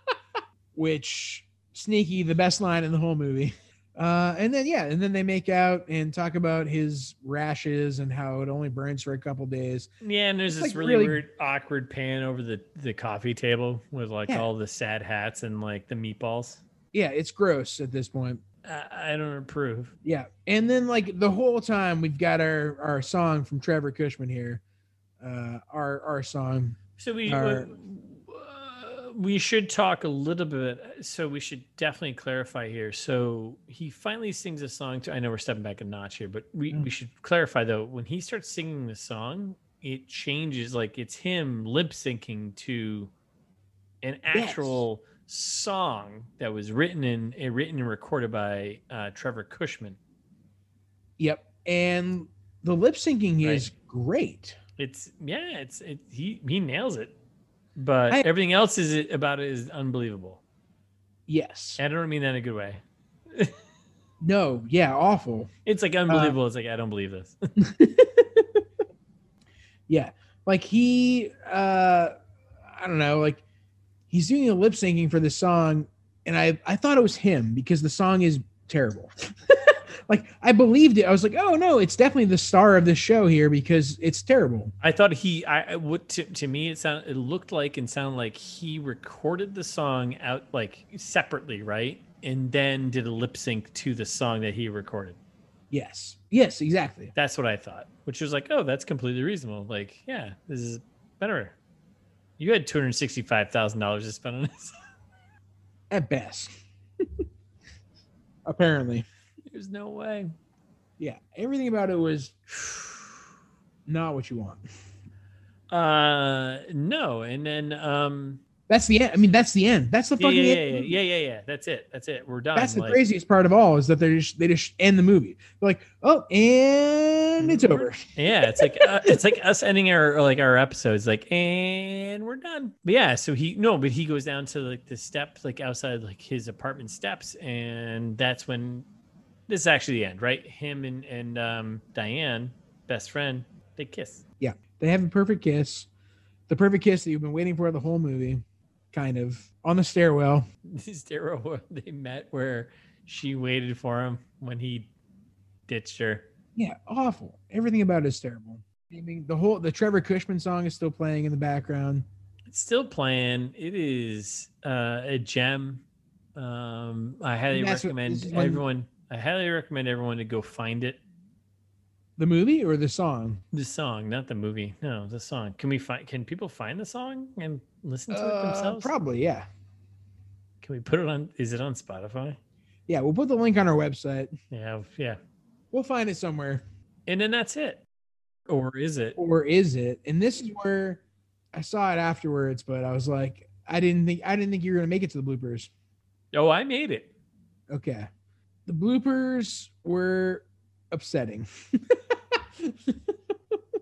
which sneaky, the best line in the whole movie. Uh, and then yeah, and then they make out and talk about his rashes and how it only burns for a couple days. Yeah, and there's It's, this like, really, really- weird, awkward pan over the the coffee table with like Yeah. all the sad hats and like the meatballs. Yeah, it's gross at this point. I, I don't approve. Yeah. And then like the whole time we've got our our song from Trevor Cushman here. Uh our our song. So we Or- uh, we should talk a little bit. So we should definitely clarify here. So he finally sings a song. To, I know we're stepping back a notch here, but we, Mm. we should clarify though. When he starts singing the song, it changes. Like it's him lip syncing to an actual song that was written and and written and recorded by uh, Trevor Cushman. Yep. And the lip syncing Right. is great. It's yeah. It's it, he he nails it, but I- everything else is about it is unbelievable. Yes. And I don't mean that in a good way. No. Yeah. Awful. It's like unbelievable. it's like I don't believe this. Yeah. Like he, uh, I don't know, like he's doing the lip syncing for the song. And I, I thought it was him because the song is terrible. like I believed it. I was like, oh no, it's definitely the star of the show here because it's terrible. I thought he. I I- what to, to me it sound it looked like and sounded like he recorded the song out like separately, right? And then did a lip sync to the song that he recorded. Yes. Yes, exactly. That's what I thought, which was like, oh, that's completely reasonable. Like, yeah, this is better. You had two hundred sixty-five thousand dollars to spend on this. At best. Apparently. There's no way. Yeah. Everything about it was not what you want. Uh, no. And then, um, That's the end. I mean, that's the end. That's the yeah, fucking yeah, yeah, end. yeah, yeah, yeah, yeah. That's it. That's it. We're done. That's the Like, craziest part of all is that they just they just end the movie. They're like, oh, and Mm-hmm. it's over. yeah it's like uh, it's like us ending our like our episodes like and we're done but yeah so he no but he goes down to like the steps like outside like his apartment steps and that's when this is actually the end right him and and um diane best friend they kiss They have a perfect kiss, the perfect kiss that you've been waiting for the whole movie, kind of on the stairwell. this era they met where she waited for him when he ditched her Yeah, awful. Everything about it is terrible. I mean, the whole the Trevor Cushman song is still playing in the background. It's still playing. It is uh, a gem. Um, I highly And that's what- recommend this is when- everyone. I highly recommend everyone to go find it. The movie or the song? The song, not the movie. No, the song. Can we find? Can people find the song and listen to it Uh, themselves? probably, yeah. can we put it on? Is it on Spotify? Yeah, we'll put the link on our website. Yeah, yeah. We'll find it somewhere. And then that's it. Or is it? or is it? And this is where I saw it afterwards, but I was like, I didn't think I didn't think you were gonna make it to the bloopers. Oh, I made it. Okay, the bloopers were upsetting.